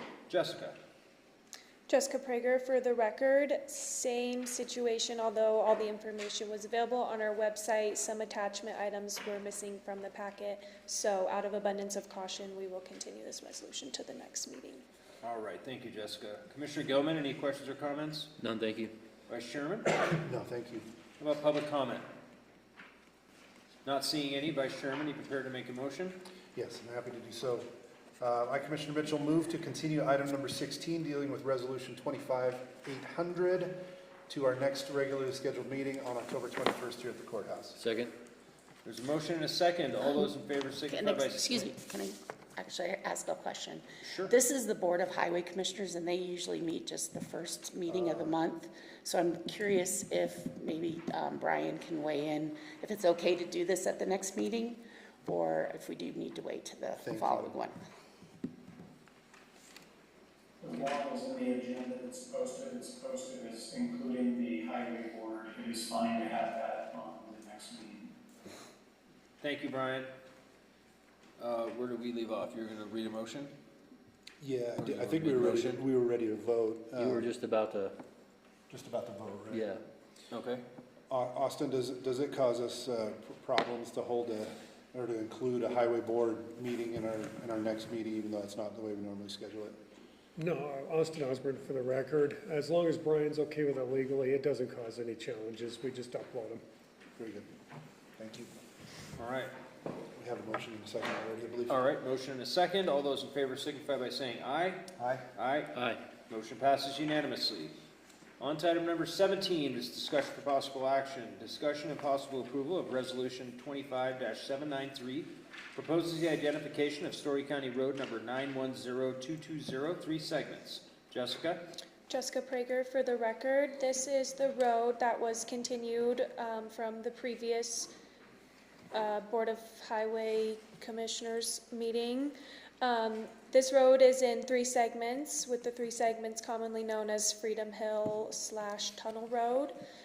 Jessica? Jessica Prager for the record, same situation, although all the information was available on our website, some attachment items were missing from the packet. So out of abundance of caution, we will continue this resolution to the next meeting. All right, thank you, Jessica. Commissioner Gilman, any questions or comments? None, thank you. Vice Chairman? No, thank you. How about public comment? Not seeing any. Vice Chairman, you prepared to make a motion? Yes, I'm happy to do so. Uh, I, Commissioner Mitchell, move to continue item number 16, dealing with Resolution 25-800, to our next regularly scheduled meeting on October 21st here at the courthouse. Second, There's a motion and a second. All those in favor Can signify I- by. Excuse me, can I actually ask a question? Sure. This is the Board of Highway Commissioners, and they usually meet just the first meeting of the month. So I'm curious if maybe um, Brian can weigh in, if it's okay to do this at the next meeting, or if we do need to wait to the you. following one. The law is in the agenda, it's posted, it's posted, it's including the highway board, it is fine to have that on the next meeting. Thank you, Brian. Uh, where do we leave off? You're gonna read a motion? Yeah, Or do you I think wanna make we were a ready, motion? we were ready to vote. you were um, just about to, Just about the vote, right? yeah. Okay. Au- Austin, does, does it cause us uh, p- problems to hold a, or to include a highway board meeting in our, in our next meeting, even though it's not the way we normally schedule it? No, Austin Osborne for the record. As long as Brian's okay with it legally, it doesn't cause any challenges. We just upload them. Very good. Thank you. All right, We have a motion in a second already, I believe. all right, motion and a second. All those in favor signify by saying aye. Aye? Aye. Aye. Motion passes unanimously. On to item number seventeen, is discussion for possible action. Discussion and possible approval of resolution twenty-five seven nine three proposes the identification of Story County Road number nine one zero two two zero, three segments. Jessica? Jessica Prager for the record, this is the road that was continued um, from the previous uh, Board of Highway Commissioners meeting. Um, This road is in three segments, with the three segments commonly known as Freedom Hill slash Tunnel Road.